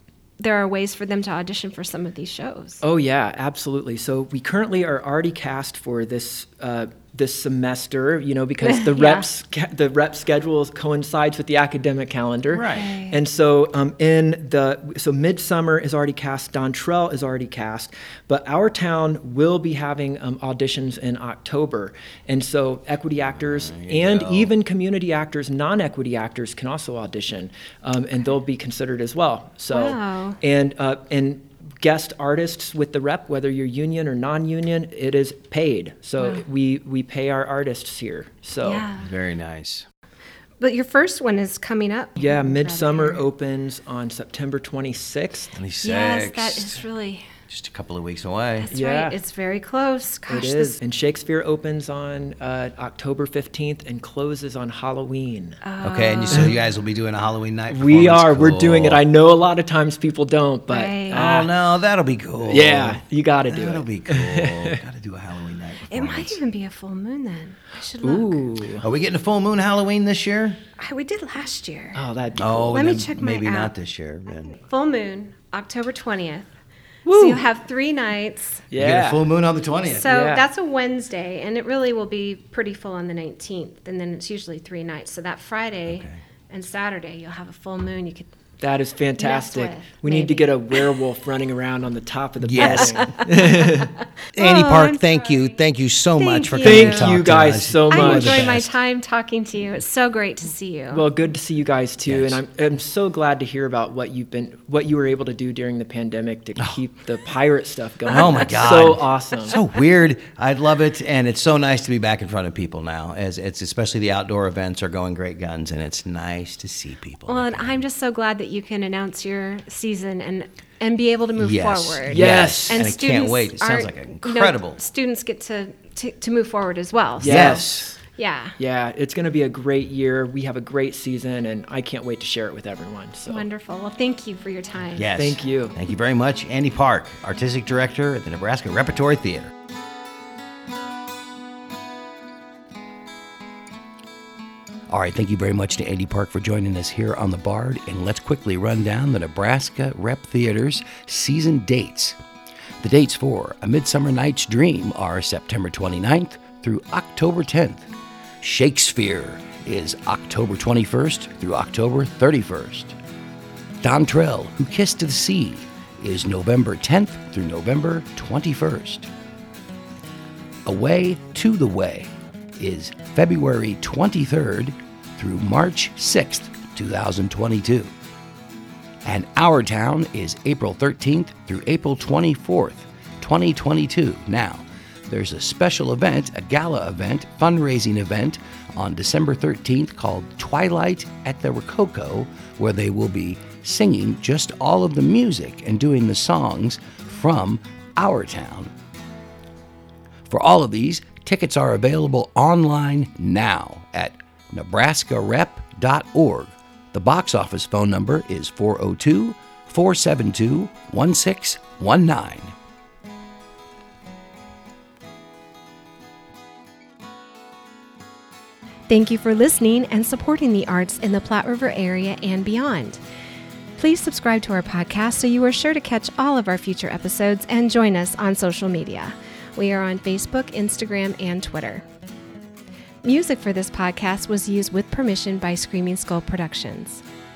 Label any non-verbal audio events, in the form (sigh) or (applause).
there are ways for them to audition for some of these shows. Oh yeah, absolutely. So we currently are already cast for this uh, this semester, you know, because (laughs) the Yeah. reps the rep schedule coincides with the academic calendar. Right. Right. And so um, in the so Midsummer is already cast, Dontrell is already cast, but our town will be having um, auditions in October, and so equity actors and go. even community actors, non-equity actors can also audition, um, and they'll be considered as well. So Wow. and uh, and guest artists with the rep, whether you're union or non-union, it is paid. So Wow. we we pay our artists here. So Yeah. Very nice. But your first one is coming up. yeah, Midsummer opens on September 26th. Twenty six. Yes, that is really just a couple of weeks away. that's Yeah. right. It's very close. Gosh, it is. this And Shakespeare opens on uh, October 15th and closes on Halloween. Okay, and you, so you guys will be doing a Halloween night. we performance? are. We're doing it. I know a lot of times people don't, but Right. uh, Oh no, that'll be cool. yeah, you got to do it. That'll be cool. (laughs) Got to do a Halloween night. it might even be a full moon then. I should look. Ooh. Are we getting a full moon Halloween this year? I- We did last year. Oh, that'd Oh, cool. Let me then check my Maybe not this year. Then. Full moon, October 20th. Woo. So you'll have three nights. You get Yeah. a full moon on the twentieth. So Yeah. that's a Wednesday, and it really will be pretty full on the 19th, and then it's usually three nights. So that Friday Okay. and Saturday, you'll have a full moon. You could That is fantastic. with, we need to get a werewolf running around on the top of the Yes. building. (laughs) Andy Oh, Park, I'm thank you. Thank you so Thank much for you. coming Thank to talk you to guys us. so much. You're the enjoying my time talking to you. It's so great to see you. Well, good to see you guys too, Yes. and I'm I'm so glad to hear about what you've been what you were able to do during the pandemic to oh. keep the pirate stuff going. Oh my That's God. so awesome. So weird. I love it, and it's so nice to be back in front of people now. As it's especially the outdoor events are going great guns, and it's nice to see people. well, and I'm just so glad that you can announce your season and and be able to move yes, forward. Yes. and, I can't students wait. It sounds like you know, incredible. students get to, to to move forward as well. So, yes. Yeah. Yeah, it's going to be a great year. We have a great season, and I can't wait to share it with everyone. So Wonderful. Well, thank you for your time. Yes. Thank you. Thank you very much, Andy Park, artistic director at the Nebraska Repertory Theater. All right, thank you very much to Andy Park for joining us here on the Bard, and let's quickly run down the Nebraska Rep Theater's season dates. The dates for A Midsummer Night's Dream are September 29th through October 10th. Shakespeare is October 21st through October 31st. Dontrell, Who Kissed the Sea, is November 10th through November 21st. Away to the Way is February 23rd through March 6th, 2022. And Our Town is April 13th through April 24th, 2022. Now, there's a special event, a gala event, fundraising event on December 13th called Twilight at the Rococo, where they will be singing just all of the music and doing the songs from Our Town. For all of these, tickets are available online now at nebraskarep.org. The box office phone number is 402 472 1619. Thank you for listening and supporting the arts in the Platte River area and beyond. Please subscribe to our podcast so you are sure to catch all of our future episodes and join us on social media. We are on Facebook, Instagram, and Twitter. Music for this podcast was used with permission by Screaming Skull Productions.